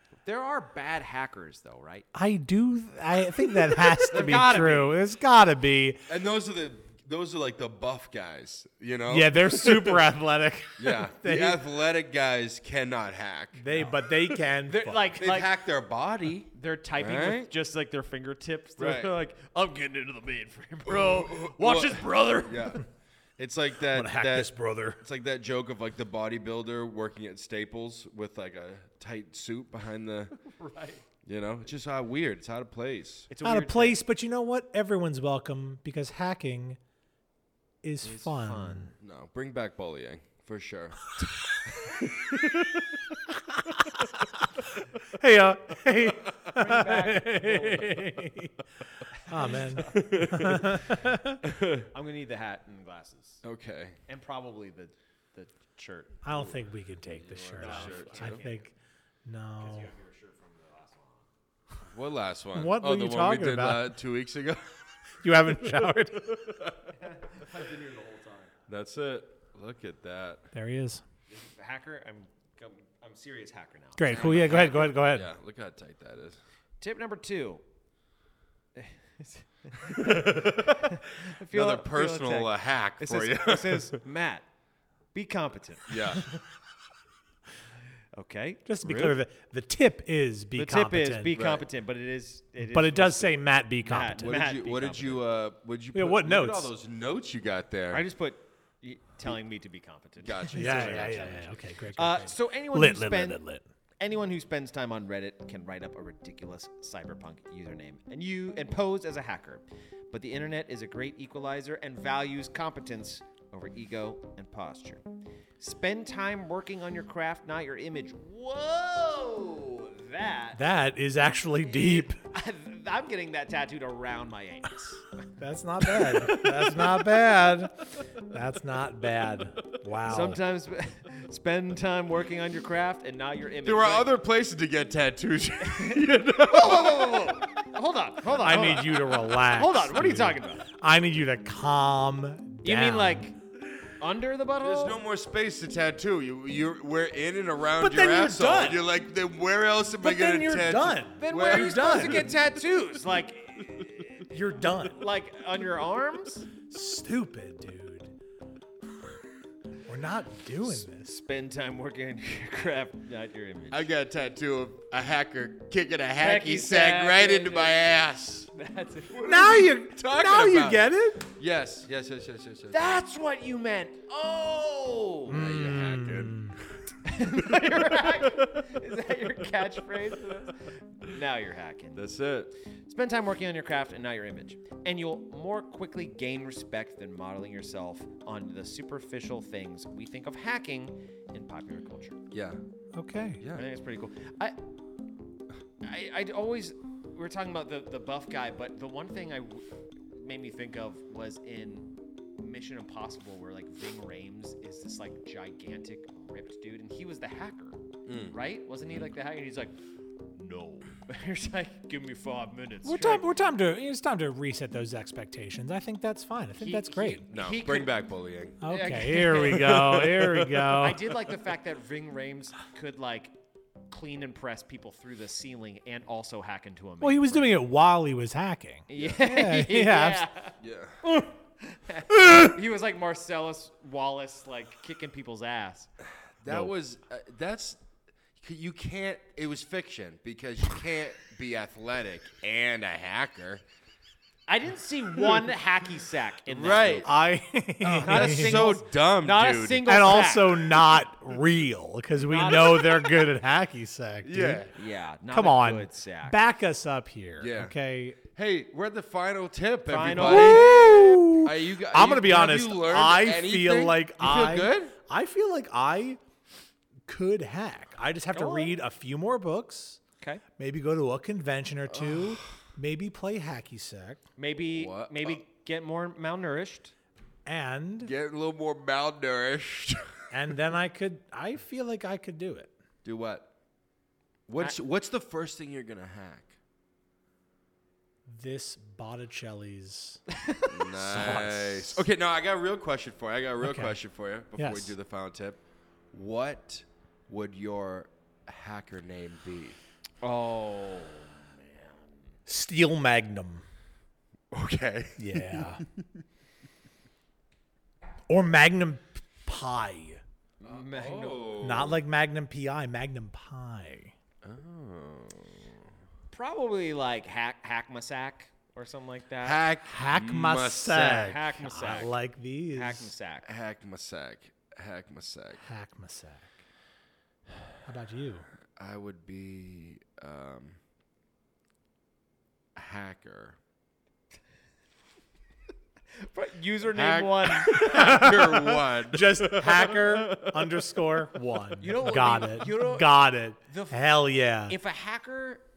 There are bad hackers though, right? I do I think that has to be gotta true. It's gotta be. And those are the those are like the buff guys, you know? Yeah, they're super athletic. Yeah. They- the athletic guys cannot hack. They but they can They're fuck. like They like hack their body. they're typing with Right? just like their fingertips. Right. They're like, I'm getting into the mainframe, bro. Watch this, brother. Yeah. It's like that, hack that this brother. it's like that joke of like the bodybuilder working at Staples with like a tight suit behind the Right. you know, it's just how weird. It's out of place. It's a Out weird of place, but you know what? Everyone's welcome because hacking is fun. No, bring back bullying for sure. Hey, uh, hey. oh, man. I'm gonna need the hat and the glasses. Okay. And probably the the shirt. I don't think we could take the shirt off. I think, no. What last one? What oh, were the you one talking we did about? Uh, two weeks ago. You haven't showered? That's it. Look at that. there he is. The hacker, I'm I'm, I'm serious hacker now. Great. Cool. Yeah, go ahead. Go ahead. Go ahead. Yeah, look how tight that is. Tip number two. Another I feel I feel attacked. personal uh, hack It for says, you. it says, Matt, be competent. yeah. Okay. Just to be clear, the, the tip is be the competent. tip is be Right. competent, but it is. It but is it does say Matt be competent. What Matt, did be you? What did you? Uh, what did you? Yeah, put- what look at notes? all those notes you got there. I just put y- telling me to be competent. gotcha. Yeah, yeah, yeah, yeah. Okay, great. great, Uh, great. so anyone lit, who lit, lit, spend, lit, lit. anyone who spends time on Reddit can write up a ridiculous cyberpunk username and you and pose as a hacker. But the internet is a great equalizer and values competence over ego and posture. Spend time working on your craft, not your image. Whoa, that, That is actually deep. I'm getting that tattooed around my anus. That's not bad. That's not bad. That's not bad. Wow. Sometimes spend time working on your craft and not your image. There were Like- other places to get tattoos. Hold on, hold on. I hold need on. you to relax. Hold on, what are you dude. talking about? I need you to calm down. You mean like under the butthole? There's no more space to tattoo. You, you, we're in and around But your then you're asshole. done. And You're like, then where else am I But gonna then you're tattoo? done. Then where are you You're supposed to done. get tattoos? Like, You're done. like on your arms? Stupid, dude. We're not doing this. Spend time working on your craft, not your image. I got a tattoo of a hacker kicking a Hacky hacky sack sack right into and- my ass. That's it. Now you talking now you about? get it. Yes, yes, yes, yes, yes, yes. That's what you meant. Oh. Now you're hacking. You're hack- Is that your catchphrase? for this? Now you're hacking. That's it. Spend time working on your craft and not your image, and you'll more quickly gain respect than modeling yourself on the superficial things we think of hacking in popular culture. Yeah, Okay. yeah. I think it's pretty cool. I, I, I'd always we were talking about the the buff guy, but the one thing I w- made me think of was in Mission Impossible, where like Ving Rames is this like gigantic ripped dude, and he was the hacker, Mm. right? Wasn't he like the hacker? And he's like, no, he's like, give me five minutes. We're You're time. like, We're time to. It's time to reset those expectations. I think that's fine. I think He- that's great. No, He bring could- back bullying. okay. Here we go. Here we go. I did like the fact that Ving Rames could like clean and press people through the ceiling and also hack into a. Well, he was doing it while he was hacking. Yeah, Yeah, yeah, Yeah. He was like Marcellus Wallace, like kicking people's ass. That was uh, that's c- you can't. It was fiction because you can't be athletic and a hacker. I didn't see one hacky sack in that Right. movie. I. Oh, Not a That's single- so dumb, Not dude. a single. and sack. also not real because we know they're good at hacky sack. Dude. Yeah. yeah. Not Come a on. Good sack. Back us up here. Yeah. Okay. Hey, we're at the final tip, Final- everybody. Woo! Are you, g- are I'm gonna you- be have honest. You learned I feel anything? like you I feel good. I feel like I could hack. I just have to All right. read a few more books, okay. maybe go to a convention or two, maybe play hacky sack, Maybe What? maybe get more malnourished. and Get a little more malnourished. and then I could. I feel like I could do it. Do what? What's What's the first thing you're gonna hack? This Botticelli's. Nice. Okay, no, I got a real question for you. I got a real Okay. question for you before Yes. we do the final tip. What would your hacker name be? Oh. Steel Magnum. Okay. Yeah. or Magnum Pie. Not like Magnum PI, Magnum Pie. Probably like hack hack my sack or something like that. Hack Hack my sack. Hack my I sack. like these. Hack my sack. Hack my sack. Hack my sack. Hack my sack. How about you? I would be um, a hacker. But Username Hack- one. Hacker one. Just hacker underscore one. You know what Got we- it. you know- Got it. the f- Hell yeah. If a hacker,